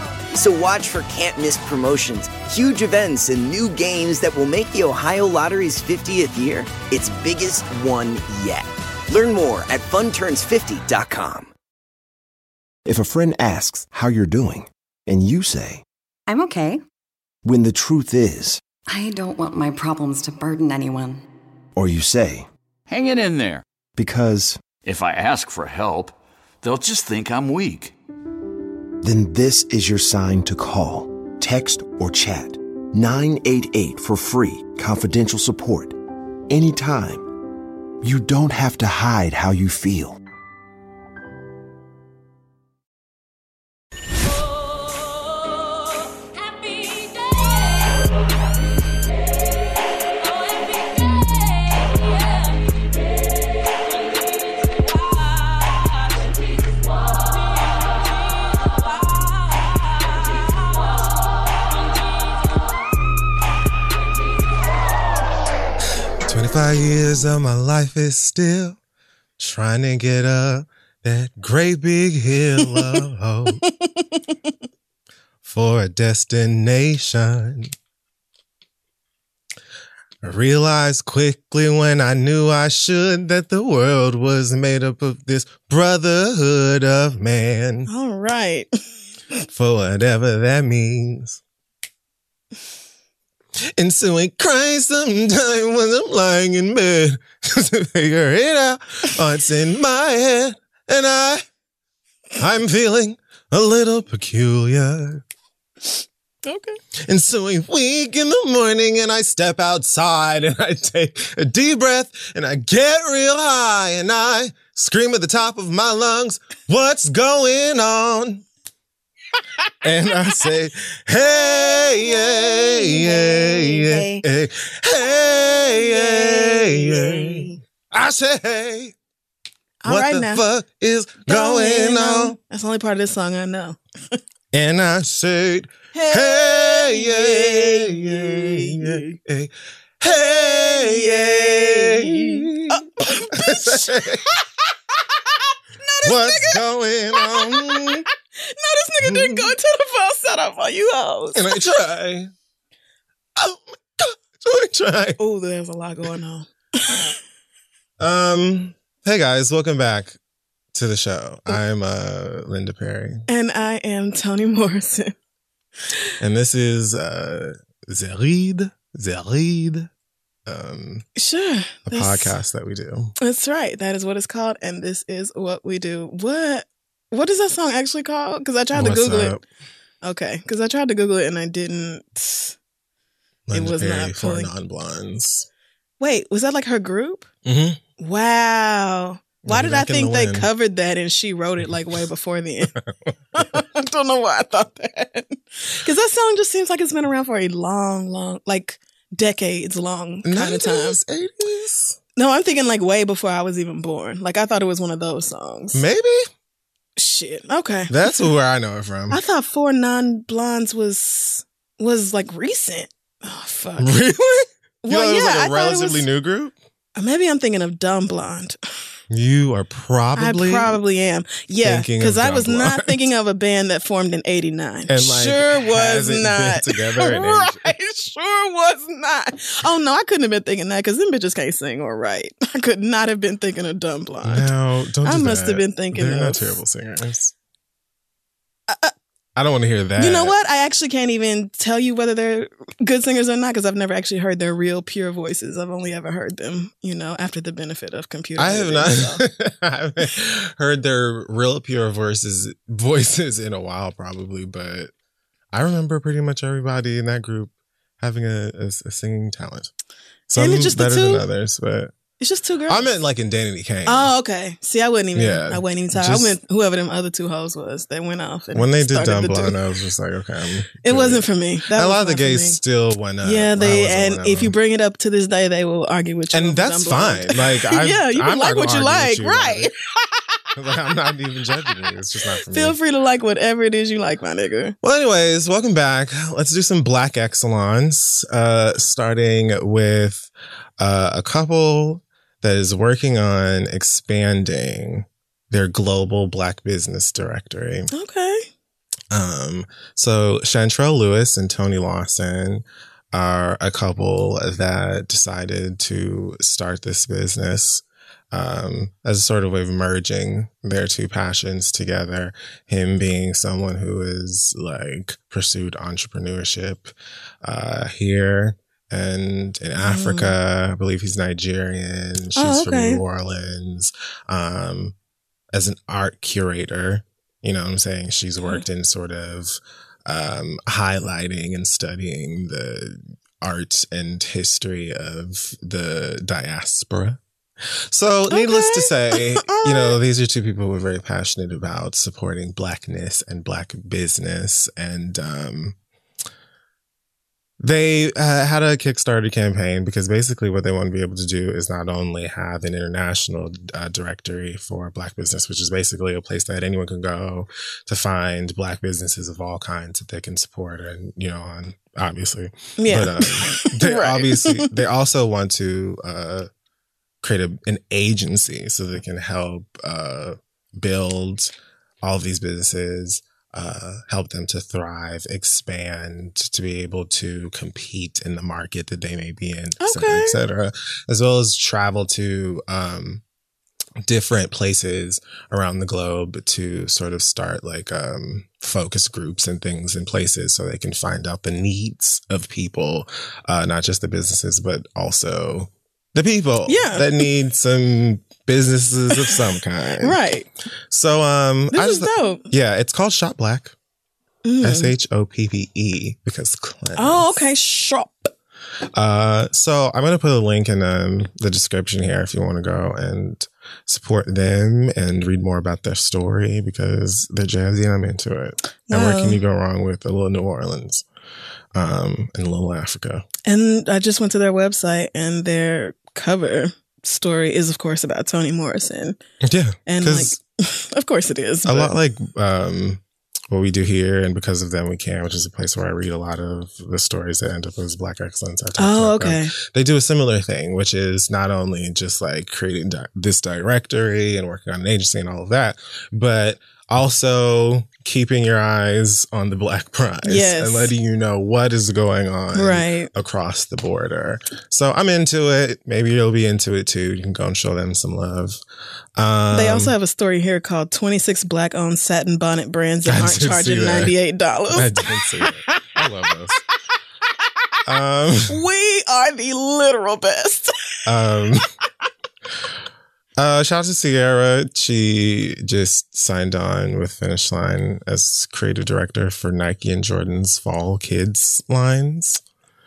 So watch for can't miss promotions, huge events, and new games that will make the Ohio Lottery's 50th year its biggest one yet. Learn more at funturns50.com. If a friend asks how you're doing, and you say, I'm okay. when the truth is, I don't want my problems to burden anyone. or you say, Hang it in there. because, If I ask for help, they'll just think I'm weak. then this is your sign to call, text, or chat 988 for free, confidential support. Anytime. You don't have to hide how you feel. Years of my life is still trying to get up that great big hill of hope for a destination. I realized quickly when I knew I should that the world was made up of this brotherhood of man, All right. for whatever that means. And so I cry sometimes when I'm lying in bed to figure it out. Oh, What's in my head, and I, I'm feeling a little peculiar. Okay. And so I wake in the morning and I step outside and I take a deep breath and I get real high and I scream at the top of my lungs, What's going on? And I say, Hey, hey, hey, hey, hey, hey, hey, hey. I say, Hey, All what right the now. fuck is going on? That's the only part of this song I know. And I said, Hey, yeah, yeah, yeah, hey, hey, uh, What's going on? No, this nigga didn't go to the phone setup on you hoes. And I try. Oh my god, I try. Oh, there's a lot going on. Um, hey guys, welcome back to the show. I'm uh Linda Perry, And I am Toni Morrison. and this is uh The Read, Zerid, um, Sure. a podcast that we do. That's right. That is what it's called, and this is what we do. What? What is that song actually called? Because I tried What's to Google up? it. Okay, because I tried to Google it and I didn't. Linda was Perry not for non-blondes. Wait, was that like her group? Mm-hmm. Wow. Why did I think the they wind. covered that and she wrote it like way before the end? I don't know why I thought that. Because that song just seems like it's been around for a long, long, like decades long kind of time. 80s, No, I'm thinking like way before I was even born. Like I thought it was one of those songs. maybe. Shit. Okay. That's where I know it from. I thought Four Non Blondes was was like recent. Oh fuck. really? You Well, thought it was yeah, I like a it relatively was- new group. Maybe I'm thinking of Dumblonde. You are probably I probably am. Yeah, because I was not thinking of a band that formed in '89. And, like, sure was not together right. Sure was not. Oh no, I couldn't have been thinking that because them bitches can't sing or write. I could not have been thinking of Dumblonde. No, don't. I do must that. have been thinking They're not terrible singers. I don't want to hear that. You know what? I actually can't even tell you whether they're good singers or not because I've never actually heard their real pure voices. I've only ever heard them, you know, after the benefit of computer. I have not so. I haven't heard their real pure voices voices in a while, probably, but I remember pretty much everybody in that group having a, a, a singing talent. Some it just the better than others, but It's just two girls. I meant like in Danity Kane. Oh, okay. See, I wouldn't even. Yeah, I wouldn't even tell. just- I went whoever them other two hoes was. They went off. And when they did Dumblonde. I was just like, okay. I'm It wasn't for me. That a lot of the gays still went up. Yeah, they and if you bring it up to this day, they will argue with you. and that's fine. Like, I, yeah, you can I'm like what you like, you right? like, I'm not even judging you. It's just not for me. Feel me. free to like whatever it is you like, my nigga. Well, anyways, welcome back. Let's do some black excellence, uh, starting with uh, a couple that is working on expanding their global black business directory. Okay. Um, so Chantrell Lewis and Tony Lawson are a couple that decided to start this business um, as a sort of way of merging their two passions together. Him being someone who is like pursued entrepreneurship uh, here and in Africa. I believe he's Nigerian. She's Oh, from. New Orleans. Um, as an art curator, you know what I'm saying? She's worked in sort of um, highlighting and studying the art and history of the diaspora. So, needless to say, you know, these are two people who are very passionate about supporting blackness and black business. And um, they uh, had a Kickstarter campaign because basically what they want to be able to do is not only have an international uh, directory for black business, which is basically a place that anyone can go to find black businesses of all kinds that they can support and, you know, on obviously. Yeah. But um, they Right. obviously, they also want to uh, create a, an agency so they can help uh, build all these businesses, uh, help them to thrive, expand, to be able to compete in the market that they may be in, et cetera, Okay. et cetera, as well as travel to um, different places around the globe to sort of start like um, focus groups and things in places so they can find out the needs of people, uh, not just the businesses, but also the people Yeah. that need some businesses of some kind. right. So, um, This I is just, dope. yeah, it's called Shoppe Black. Mm. S H O P P E because class. Oh, okay. Shop. Uh, so I'm gonna put a link in um, the description here if you want to go and support them and read more about their story because they're jazzy and I'm into it. And where can you go wrong with a little New Orleans, um, and a little Africa? And I just went to their website and their cover story is, of course, about Toni Morrison. Yeah, And like, of course it is. a but- lot like um, what we do here, and because of them we can, which is a place where I read a lot of the stories that end up as Black Excellence. I Oh, about them. okay. they do a similar thing, which is not only just like creating di- this directory and working on an agency and all of that, but also keeping your eyes on the black prize Yes. and letting you know what is going on Right. across the border. So I'm into it. Maybe you'll be into it too. You can go and show them some love. Um, They also have a story here called 26 black owned satin bonnet brands that I aren't charging $98. I didn't see it. I love those. Um, we are the literal best. Um, uh, shout out to Ciara. She just signed on with Finish Line as creative director for Nike and Jordan's Fall Kids lines.